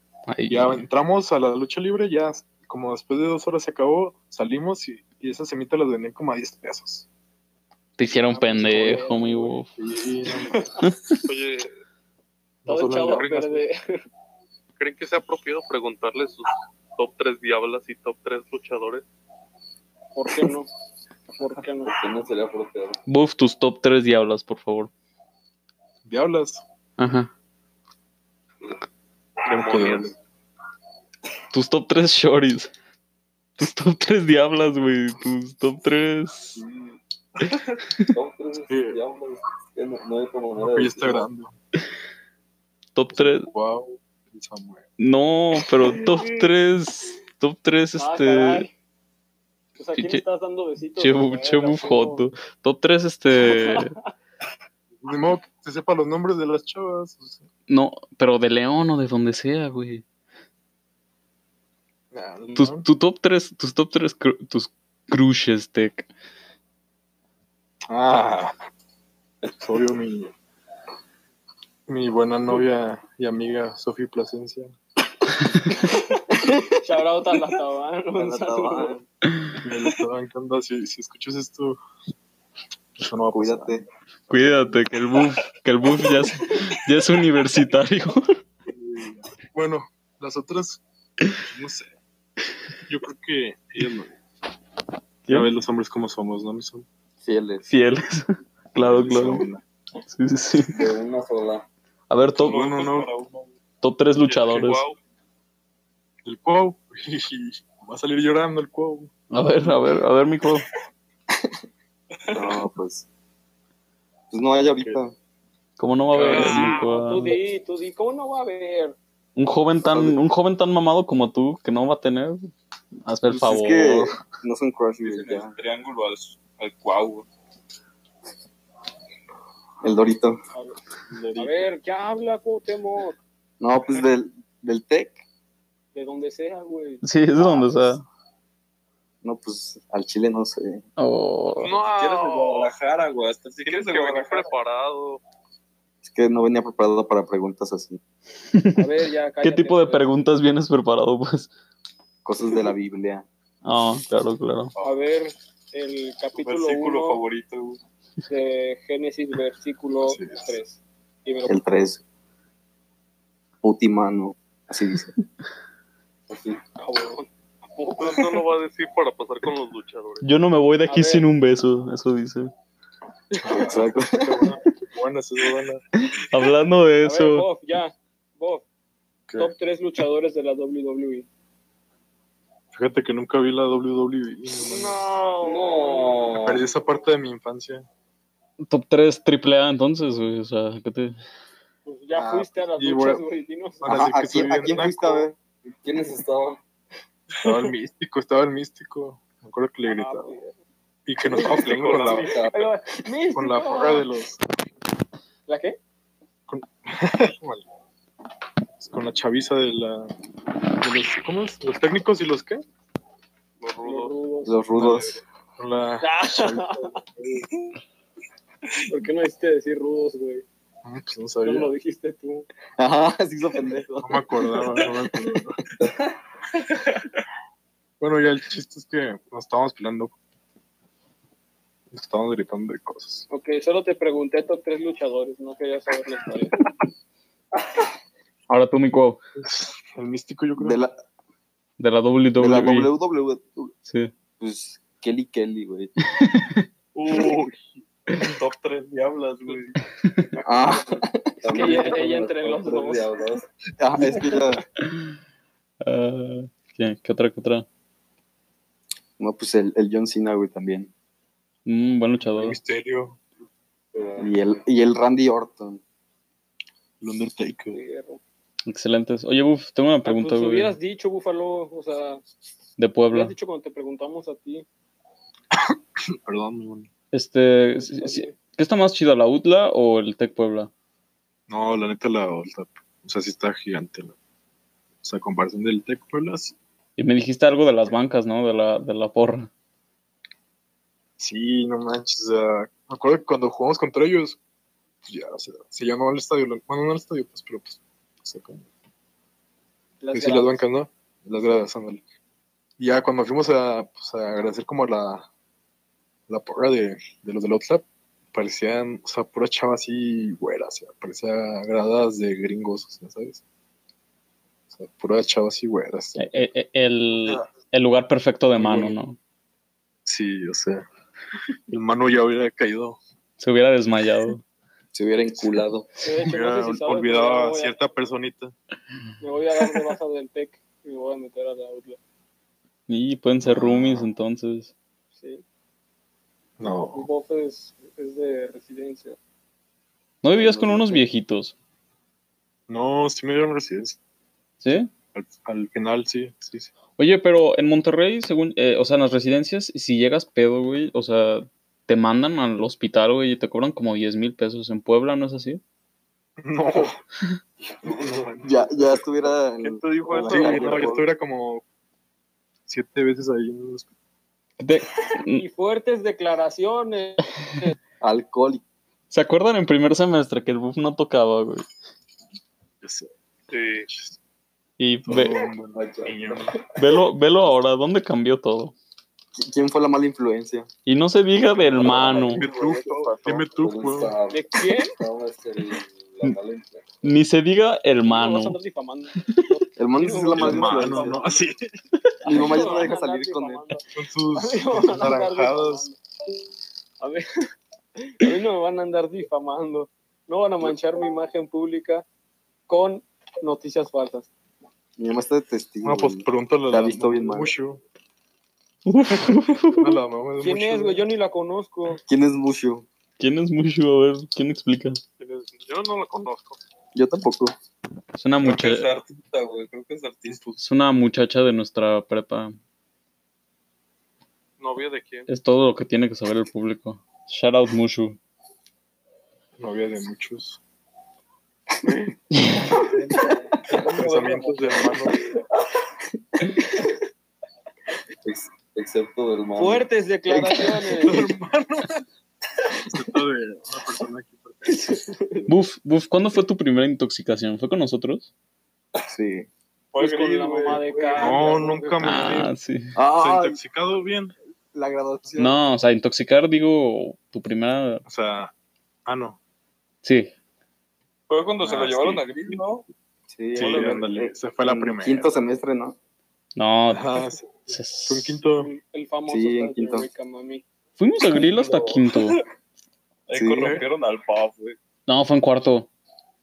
Ahí, Ya entramos a la lucha libre, ya como después de dos horas se acabó, salimos y, y esas semitas las vendían como a 10 pesos. te hicieron pendejo, mi bof. Y, Oye, No Todo solo chavo en Garrigas, verde. ¿creen que sea apropiado preguntarle sus top 3 diablas y top 3 luchadores? ¿Por qué no? ¿Por qué no? Que no sería apropiado. Bof, tus top tres diablas, por favor. diablas, Ajá. creo que Demonios. Tus top tres shorties. Tus top tres diablas, güey. Tus top tres... Son tres Sí. diablos, que no, no hay como no, manera de ya está decirlo. grande. Top tres... Wow, Samuel. No, pero top tres... Top tres, Ah, este... caray. Pues aquí Che- le estás dando besitos. Chebu, güey, chebu a huevo. foto. Top 3, este. Ni modo que se sepa los nombres de las chavas. o sea, No, pero de León o de donde sea, güey. nah, no. Tus, tu top 3, tus top 3, tus crushes, Tec. Ah, pues, obvio mi, mi buena novia y amiga Sofía Plasencia. Shout out a la Tabán, A un la saludo. Tabán. Me lo estaba encantando. Si, si escuchas esto, eso no va a pasar. Cuídate. Cuídate, que el buff, que el buff ya es, ya es universitario. Bueno, las otras, no sé. Yo creo que ellas no. Ya ves los hombres como somos, ¿no? Mis hombres. Fieles. Fieles. Claro, claro. Sí, sí, sí. De una sola. A ver, top, pues, Bueno, no. top 3 luchadores. Wow, El Cuau. Va a salir llorando el Cuau. A ver, a ver, a ver, mi co- No, pues. Pues no hay ahorita. ¿Cómo no va a haber Ah, mi co- Tú di, tú di, ¿cómo no va a haber? un joven tan, un joven tan mamado como tú que no va a tener? Hazme el Pues favor. Es que no son crush, güey, Dicen ya. el triángulo al, al cuau, güey. El Dorito. A ver, ¿qué habla, Cuauhtémoc? No, pues del, del Tec. De donde sea, güey. Sí, es de donde sea. No, pues al Chile no sé. Oh. Ah. Quieres de No, Guadalajara, güey. Hasta si tienes quieres que de venir Guadalajara. preparado. Es que no venía preparado para preguntas así. A ver, ya, cállate. ¿Qué tipo de güey. preguntas vienes preparado, pues? Cosas de la Biblia. Ah, claro, claro. A ver, el Tu capítulo versículo 1 favorito, güey. de Génesis, versículo Así es. 3. Y me lo El 3. Putimano. Así dice. Ah, huevo. Pronto lo va a decir para pasar con los luchadores. Yo no me voy de A aquí ver. sin un beso, eso dice. Exacto. buenas, es buena. Hablando de A ver, eso, Bob, ya. Bob, ¿Qué? top 3 luchadores de la E. WWE. Fíjate que nunca vi la WWE. no mames. No. Perdí esa parte de mi infancia. top 3 AAA entonces, güey. O sea, ¿qué te... Pues ya Ah, fuiste a las y luchas, bueno. güey, dinos. Van decir Ajá, ¿a que soy quién, bien a quién naco. fuiste a ver? ¿Quiénes estaban? Estaba el místico, estaba el místico. Me acuerdo que le Ah, gritaba. güey. Y que nos estaba peleando con la, Ahí va. Místico. con la porra de los. ¿La qué? Con la chaviza de la. de los, ¿Cómo es? ¿Los técnicos y los qué? Los los rudos. rudos. Los rudos. Con la. Ah, ¿Por qué no hiciste decir rudos, güey? Ah, Pues no ¿Cómo sabía. lo dijiste tú? Ajá, se hizo pendejo. No me acordaba, no me acordaba. bueno, ya el chiste es que nos estábamos peleando. Nos estábamos gritando de cosas. Ok, solo te pregunté top 3 luchadores, no quería saber la historia. Ahora tú, mi cuau, El místico, yo creo. De la, de la de la WWE. WWE. Sí. Pues Kelly Kelly, güey. Uy, top 3 diablas, güey. Ah, que ella- ella entre los dos. ah, es que ya. Ah, ¿qué, ¿Qué otra, qué otra? No, pues el, el John Cena, güey, también. Un Mm, buen El luchador. misterio. Y el, y el Randy Orton. El Undertaker. Excelentes. Oye, Buf, tengo una pregunta, pues, güey. hubieras dicho, Búfalo, o sea, De Puebla. hubieras dicho cuando te preguntamos a ti. Perdón, mi bueno. Este, si- si- ¿qué está más chido, la UTLA o el Tec Puebla? No, la neta, la Volta. O sea, sí está gigante. la- O sea, a comparación del Tec Puebla, sí. Y me dijiste algo de las bancas, ¿no? De la, de la porra. Sí, no manches. o sea, me acuerdo que cuando jugamos contra ellos, pues ya, o sea, se llamaba al estadio. la- Bueno, no al estadio, pues, pero pues. O sea, como- Las sí, las gradas. bancas, ¿no? Las gradas, ándale. Y ya cuando fuimos a, pues, a agradecer como la, la porra de, de los del Outlap, parecían, o sea, pura chava así güera, o sea, parecía gradas de gringos, o sea, ¿sabes? O sea, pura chava así güera, o sea, Eh, eh, eh, El, el lugar perfecto de mano, ¿no? sí, o sea, el mano ya hubiera caído, Se hubiera desmayado. Se hubiera enculado. De hecho, hubiera no sé si sabes, pero olvidado me a voy a- cierta personita. Me voy a dar de baja del TEC y me voy a meter a la outlet. Y pueden ser roomies entonces. Sí, No, Bob es, es de residencia. ¿No vivías con unos viejitos? no, sí me dieron residencia. ¿Sí? Al, al final, sí, sí, sí. Oye, pero en Monterrey, según, eh, o sea, en las residencias, si llegas pedo, güey, o sea, te mandan al hospital, güey, y te cobran como 10 mil pesos. En Puebla, ¿no es así? No, Ya, ya estuviera en. ¿Quién te dijo en la eso? Sí, calle, no, güey. yo estuviera como siete veces ahí en el hospital. Te- Y fuertes declaraciones. Alcohólico. ¿Se acuerdan en primer semestre que el buff no tocaba, güey? Yo sé, Sí. Y todo ve- un buen niño. velo, velo ahora, ¿dónde cambió todo? ¿Qui- ¿Quién fue la mala influencia? Y no se diga del mano, Dime tú, dime tú, güey. Mm. ¿De quién? este, La mala influencia. ni se diga No hermano. vas a andar difamando. El mano sí es la mala Hermano, influencia. no, así. Mi mamá ya no no me deja salir con él. Con sus no me van a andar naranjadas. difamando. A mí, a mí no me van a andar difamando. No van a manchar mi imagen pública con noticias falsas. Mi mamá está de testigo. No, pues güey. pregúntale a La la ha visto bien mal. Mushu. A la mamá de ¿Quién Mushu. es, güey? Yo ni la conozco. ¿Quién es Mushu? ¿Quién es Mushu? A ver, ¿quién explica? Yo no la conozco. Yo tampoco. Es una, Creo mucha- que es artista, güey. Creo que es artista. es una muchacha de nuestra prepa. ¿Novia de quién? Es todo lo que tiene que saber el público. Shout out Mushu. Novia de muchos. Pensamientos de hermano. Ex- Excepto del Ah. mano. Fuertes declaraciones. Excepto de una persona que Buf, Buf, ¿cuándo fue tu primera intoxicación? ¿Fue con nosotros? Sí. Pues con la mamá de Carlos. No, nunca me Ah, sí. ¿Se Ah, intoxicado bien? la graduación. No, o sea, intoxicar, digo, tu primera. O sea, ah, no. Sí, Fue cuando se Ah, lo llevaron sí. a Gris, ¿no? Sí, Sí, bueno, ándale. eh, Esa fue la en primera. Ah, Quinto semestre, ¿no? no. Ajá, sí. se- Fue un quinto. El famoso Sí, en Star quinto. Jerry Kamami. Fuimos a grill hasta quinto. Ahí Sí. corrompieron al Pop, güey. No, fue en cuarto.